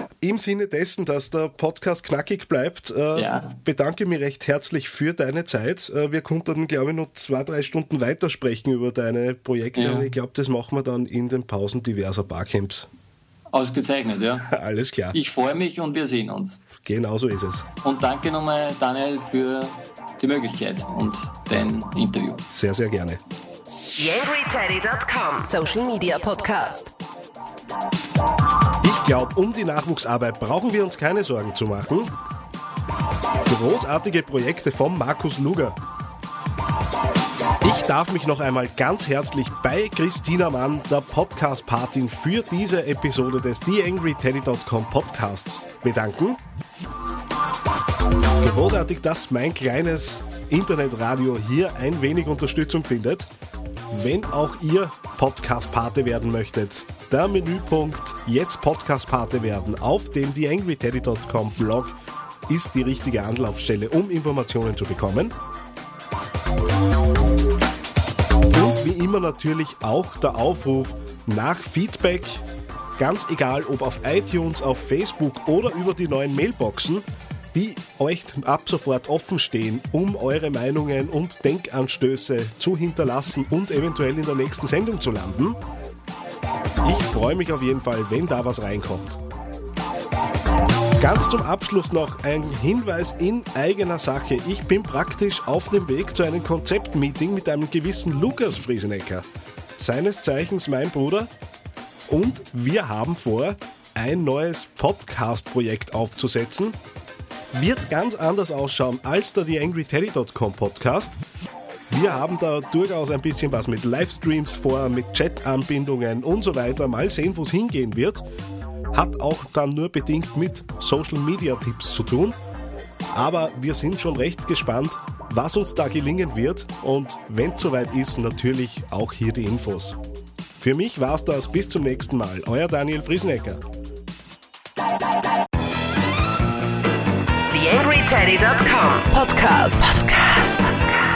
Im Sinne dessen, dass der Podcast knackig bleibt, äh, ja. bedanke mich recht herzlich für deine Zeit. Äh, wir konnten, glaube ich, noch zwei, drei Stunden weitersprechen über deine Projekte, ja. ich glaube, das machen wir dann in den Pausen diverser Barcamps. Ausgezeichnet, ja. Alles klar. Ich freue mich und wir sehen uns. Genau so ist es. Und danke nochmal, Daniel, für die Möglichkeit und dein Interview. Sehr, sehr gerne. YangryTeddy.com Social Media Podcast. Ich glaube, um die Nachwuchsarbeit brauchen wir uns keine Sorgen zu machen. Großartige Projekte von Markus Luger. Darf mich noch einmal ganz herzlich bei Christina Mann, der Podcast-Patin, für diese Episode des TheAngryTeddy.com Podcasts bedanken. Großartig, dass mein kleines Internetradio hier ein wenig Unterstützung findet. Wenn auch ihr Podcast-Pate werden möchtet, der Menüpunkt Jetzt Podcast-Pate werden auf dem TheAngryTeddy.com Blog ist die richtige Anlaufstelle, um Informationen zu bekommen. Immer natürlich auch der Aufruf nach Feedback, ganz egal ob auf iTunes, auf Facebook oder über die neuen Mailboxen, die euch ab sofort offen stehen, um eure Meinungen und Denkanstöße zu hinterlassen und eventuell in der nächsten Sendung zu landen. Ich freue mich auf jeden Fall, wenn da was reinkommt. Ganz zum Abschluss noch ein Hinweis in eigener Sache. Ich bin praktisch auf dem Weg zu einem Konzeptmeeting mit einem gewissen Lukas Friesenecker, seines Zeichens mein Bruder. Und wir haben vor, ein neues Podcast-Projekt aufzusetzen. Wird ganz anders ausschauen als der TheAngryTeddy.com Podcast. Wir haben da durchaus ein bisschen was mit Livestreams vor, mit Chat-Anbindungen und so weiter. Mal sehen, wo es hingehen wird hat auch dann nur bedingt mit Social Media Tipps zu tun. Aber wir sind schon recht gespannt, was uns da gelingen wird und wenn es soweit ist, natürlich auch hier die Infos. Für mich war es das. Bis zum nächsten Mal. Euer Daniel Friesenecker. TheAngryTeddy.com Podcast. Podcast.